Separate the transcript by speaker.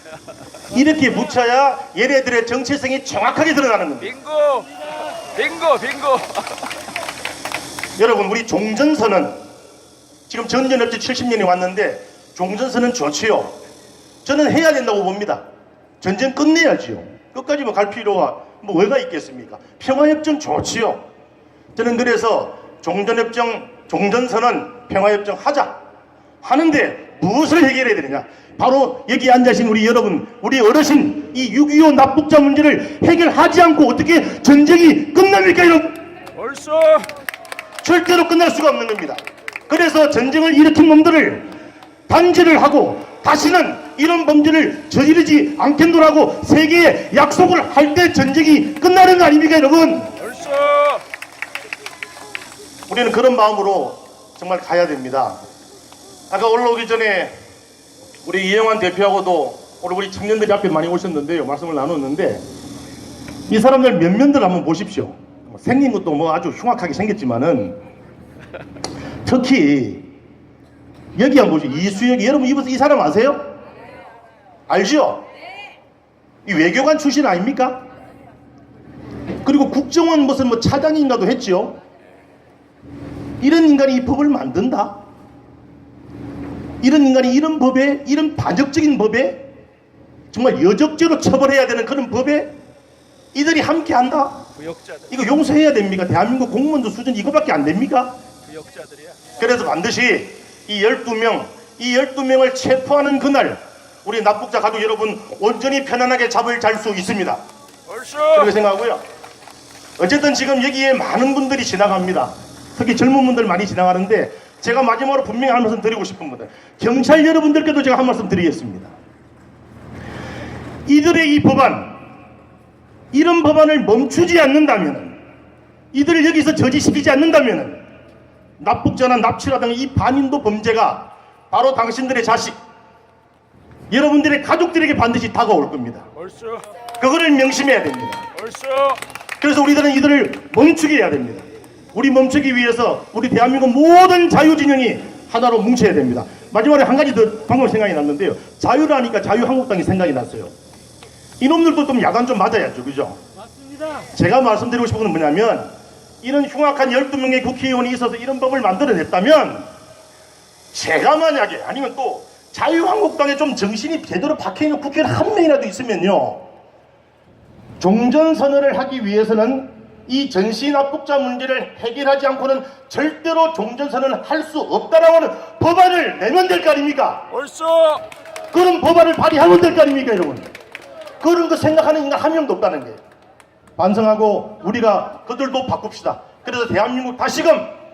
Speaker 1: 이렇게 붙여야 얘네들의 정체성이 정확하게 들어가는 겁니다.
Speaker 2: 빙고. 빙고 빙고.
Speaker 1: 여러분 우리 종전선은 지금 전전협지 70년이 왔는데 종전선은 좋지요. 저는 해야 된다고 봅니다. 전쟁 끝내야지요. 끝까지 뭐 갈 필요가 뭐 왜가 있겠습니까? 평화협정 좋지요. 저는 그래서 종전협정 종전선은 평화협정 하자 하는데 무엇을 해결해야 되느냐? 바로 여기 앉아신 우리 여러분, 우리 어르신 이 6.25 납북자 문제를 해결하지 않고 어떻게 전쟁이 끝납니까, 여러분?
Speaker 2: 벌써
Speaker 1: 절대로 끝날 수가 없는 겁니다. 그래서 전쟁을 일으킨 놈들을 단죄를 하고 다시는 이런 범죄를 저지르지 않겠노라고 세계에 약속을 할 때 전쟁이 끝나는 거 아닙니까 여러분?
Speaker 2: 벌써
Speaker 1: 우리는 그런 마음으로 정말 가야 됩니다. 아까 올라오기 전에 우리 이영환 대표하고도 오늘 우리 청년들이 앞에 많이 오셨는데요. 말씀을 나눴는데 이 사람들 면면들 한번 보십시오. 생긴 것도 뭐 아주 흉악하게 생겼지만은 특히 여기 한번 보시죠. 이수혁이 여러분 이분 이 사람 아세요? 알죠? 이 외교관 출신 아닙니까? 그리고 국정원 무슨 뭐 차장인가도 했죠. 이런 인간이 이 법을 만든다? 이런 인간이 이런 법에, 이런 반역적인 법에, 정말 여적죄로 처벌해야 되는 그런 법에 이들이 함께 한다?
Speaker 2: 부역자들.
Speaker 1: 이거 용서해야 됩니까? 대한민국 공무원도 수준 이거밖에 안 됩니까?
Speaker 2: 부역자들이야.
Speaker 1: 그래서 반드시 이 12명, 이 12명을 체포하는 그날 우리 납북자 가족 여러분 온전히 편안하게 잡을 잘 수 있습니다.
Speaker 2: 벌써
Speaker 1: 그렇게 생각하고요. 어쨌든 지금 여기에 많은 분들이 지나갑니다. 특히 젊은 분들 많이 지나가는데 제가 마지막으로 분명히 한 말씀 드리고 싶은 분들 경찰 여러분들께도 제가 한 말씀 드리겠습니다. 이들의 이 법안 이런 법안을 멈추지 않는다면 이들을 여기서 저지시키지 않는다면 납북자나 납치라든가 이 반인도 범죄가 바로 당신들의 자식 여러분들의 가족들에게 반드시 다가올 겁니다. 그거를 명심해야 됩니다. 그래서 우리들은 이들을 멈추게 해야 됩니다. 우리 멈추기 위해서 우리 대한민국 모든 자유진영이 하나로 뭉쳐야 됩니다. 마지막에 한 가지 더 방금 생각이 났는데요. 자유라니까 자유한국당이 생각이 났어요. 이놈들도 좀 야단 좀 맞아야죠. 그죠?
Speaker 3: 맞습니다.
Speaker 1: 제가 말씀드리고 싶은 건 뭐냐면 이런 흉악한 12명의 국회의원이 있어서 이런 법을 만들어냈다면 제가 만약에 아니면 또 자유한국당에 좀 정신이 제대로 박혀있는 국회의원 한 명이라도 있으면요 종전선언을 하기 위해서는 이 전시납북자 문제를 해결하지 않고는 절대로 종전선언을 할 수 없다라고 하는 법안을 내면 될 거 아닙니까?
Speaker 2: 벌써!
Speaker 1: 그런 법안을 발의하면 될 거 아닙니까 여러분? 그런 거 생각하는 인간 한 명도 없다는 거예요 반성하고 우리가 그들도 바꿉시다. 그래서 대한민국 다시금